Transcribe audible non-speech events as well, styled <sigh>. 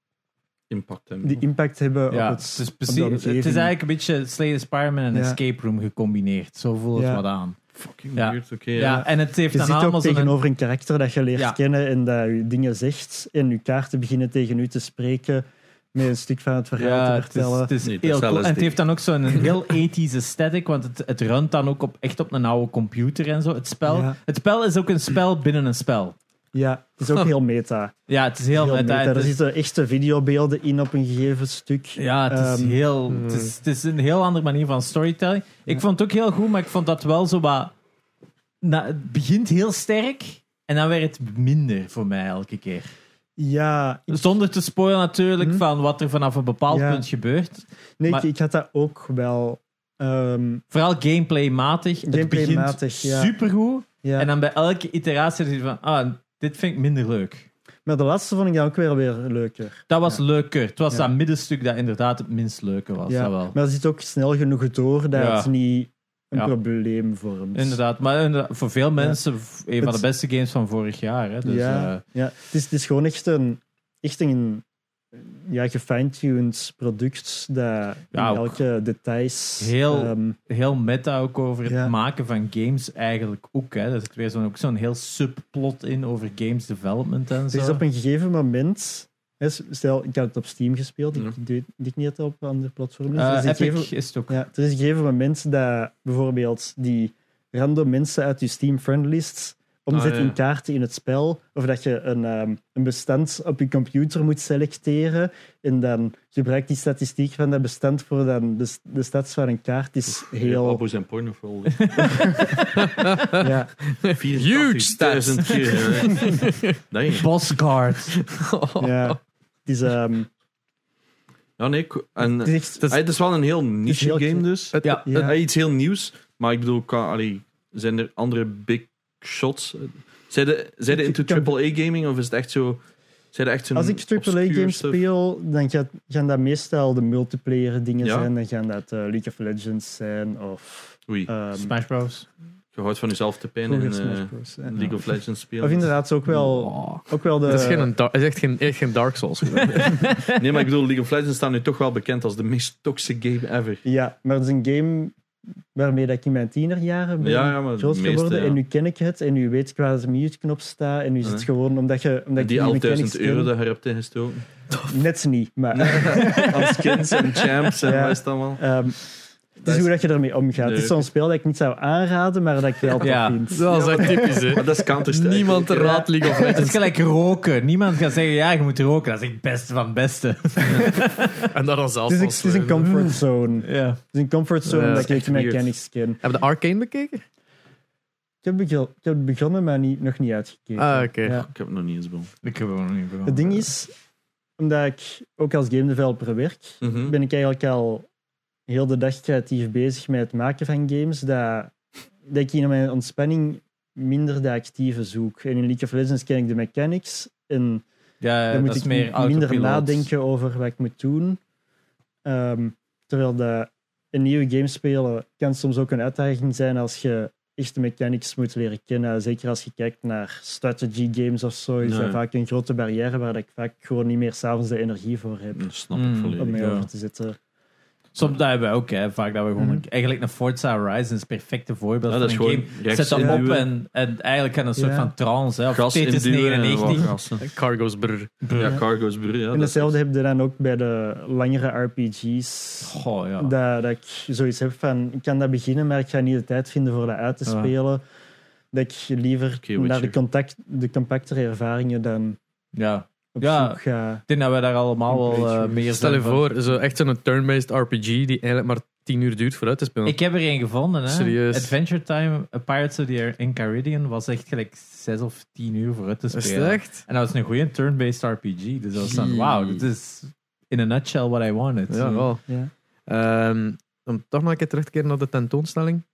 Impact hebben. die impact hebben ja, op het, het. is op de precies, het is omgeving. eigenlijk een beetje Slay the Spider-Man en Ja. Escape Room gecombineerd. Zo voelt het Ja. wat aan. Fucking Ja. weird, oké. Ja, ja. en het heeft Je dan zit ook allemaal zo'n tegenover een karakter dat je leert Ja. kennen en dat je dingen zegt en je kaarten beginnen tegen u te spreken. met een stuk van het verhaal Ja, te het is, vertellen. het is Nee, dat heel is cool. En het LSD. heeft dan ook zo'n <laughs> heel ethische aesthetic, want het, het runt dan ook op, echt op een oude computer en zo. Het spel, Ja. het spel is ook een spel binnen een spel. ja, het is <laughs> ook heel meta. Ja, het is heel, Heel meta. meta. Het Er is- zitten echte videobeelden in op een gegeven stuk. Ja, het is, Ehm, heel, het, is, het is een heel andere manier van storytelling. Ik vond het ook heel goed, maar ik vond dat wel zo wat... na- het begint heel sterk en dan werd het minder voor mij elke keer. Ja, ik- Zonder te spoilen natuurlijk Mhm. van wat er vanaf een bepaald Ja. punt gebeurt. nee, maar- ik, ik had dat ook wel. Ehm, Vooral gameplaymatig. Het begint Gameplaymatig, ja. supergoed. ja. En dan bij elke iteratie zie je van, ah, dit vind ik minder leuk. Maar de laatste vond ik dan ook weer, weer leuker. Dat was Ja. leuker. Het was Ja. dat middenstuk dat inderdaad het minst leuke was. ja. Dat wel. Maar er zit ook snel genoeg door dat Ja. het niet een Ja. probleem vormt. Inderdaad, maar inderdaad, voor veel mensen v- een van de Het- beste games van vorig jaar. Hè? Dus, ja, eh, ja. Het, is, het is gewoon echt een, echt een ja, gefine-tuned product dat Ja, in ook elke details... heel- ehm, eh, heel meta ook over het Ja. maken van games eigenlijk ook. Hè? Er zit weer zo'n, ook zo'n heel subplot in over games development en zo. er is op een gegeven moment... hè, Stel, ik had het op Steam gespeeld. Ja. Ik weet ik niet dat het op andere platformen is. Mhm. dus Eh, Er is een Epic gegeven- is het ook. Ja, er is een gegeven moment dat bijvoorbeeld die random mensen uit je Steam friendlist omzet Ah, ja. in kaarten in het spel. Of dat je een, ehm, een bestand op je computer moet selecteren. En dan gebruikt die statistiek van dat bestand voor dan de, de stats van een kaart. Het is heel... Abbo's en pornoful. Ja, Huge stats. 84.000 keer. hè. Nee. Bossguard. <laughs> Oh. ja. Het is, ehm, Ja, nee. ik- En, het is echt... Ah, het is wel een heel niche heel game cute. dus. Het- Ja. Ja. Ah, iets heel nieuws. Maar ik bedoel, kan, allee, zijn er andere big shots? Zijn de, zijn de Ik- into ik kan- AAA gaming of is het echt zo... Zijn er echt zo'n Als ik obscure AAA-games stuff? speel, dan gaat, gaan dat meestal de multiplayer dingen Ja. zijn. Dan gaan dat eh, League of Legends zijn of... Oei, ehm, Smash Bros. je houdt van jezelf te pijn in vroeger eh, Smash Bros. hè. League of Legends spelen. nou, Of inderdaad, ook wel, ook wel de... Oh. Het is, geen, een da- het is echt, geen, echt geen Dark Souls. Nee, maar ik bedoel, League of Legends staat nu toch wel bekend als de meest toxic game ever. Ja, maar het is een game waarmee dat ik in mijn tienerjaren ben Ja, ja, maar de groot meeste, geworden. ja. En nu ken ik het en nu weet ik waar de mute-knop staat. En nu is het Ja. gewoon omdat je... Omdat Die ik 11.000 euro ken. dat je hebt ingestoken. Net niet, maar... <laughs> <laughs> Als skins en champs en Ja. wat is dat allemaal. ehm, het is hoe dat je ermee omgaat. Het is zo'n spel dat ik niet zou aanraden, maar dat ik wel tof Ja. <laughs> vind. Dat is echt typisch, hè. Maar dat is Counter-Strike. Niemand ook, hè. raadt League of Het is Legends. gelijk roken. Niemand gaat zeggen, ja, je moet roken. Dat is echt het beste van het beste. <laughs> En dat dan zelfs Het is, een- als eh, het is sleutel. een comfort zone. Het Ja. is een comfort zone Ja, dat dat is ik de echt weird. mechanics ken. Ik <laughs> Hebben we de Arcane bekeken? heb, bege- ik heb begonnen, maar niet, nog niet uitgekeken. Ah, oké. Ja. Ik heb het nog niet eens begonnen. <laughs> Ik heb er nog niet begonnen. Het ding is, omdat ik ook als game developer werk, Mhm. ben ik eigenlijk al heel de dag creatief bezig met het maken van games, dat, dat ik in mijn ontspanning minder de actieve zoek. En in League of Legends ken ik de mechanics en Ja, dan Eh, dat moet is ik meer m- minder autopilot. nadenken over wat ik moet doen. Ehm, terwijl de, een nieuwe game spelen kan soms ook een uitdaging zijn als je echt de mechanics moet leren kennen. Zeker als je kijkt naar strategy games of zo, is Nee. dat vaak een grote barrière waar ik vaak gewoon niet meer s'avonds de energie voor heb Dat snap Mm. ik om volledig. mee Ja. over te zitten. Soms dat hebben we ook, hè, vaak dat we gewoon... Mhm. Eigenlijk een Forza Horizon is het perfecte voorbeeld Ja, van dat is een gewoon game. rechts Zet hem op induwen, en, en eigenlijk gaan een soort Ja. van trance. Hè, of gas Tetris induwen en wat 99. gassen. Cargo's, brr. Ja, cargo's broer. Ja, en dat hetzelfde heb je dan ook bij de langere RPG's. Goh, ja. Dat, dat ik zoiets heb van, ik kan dat beginnen, maar ik ga niet de tijd vinden voor dat uit te Ja. spelen. Dat ik liever Oké, naar de, Witcher. contact, de compactere ervaringen dan ja. Ik op Ja. zoek ga. denk dat we daar allemaal wel eh, Witcher. meer Stel je zijn van- voor, zo echt zo'n turn-based RPG die eigenlijk maar 10 uur duurt vooruit te spelen. Ik heb er een gevonden, hè. Serieus? Adventure Time, A Pirates of the Air in Caribbean was echt gelijk 6 of 10 uur vooruit te is het spelen. echt? En dat was een goede turn-based RPG. Dus dat was dan, Jee. wauw, dit is in a nutshell what I wanted. Ja, wel. Ja. Ehm, om toch maar een keer terug te keren naar de tentoonstelling.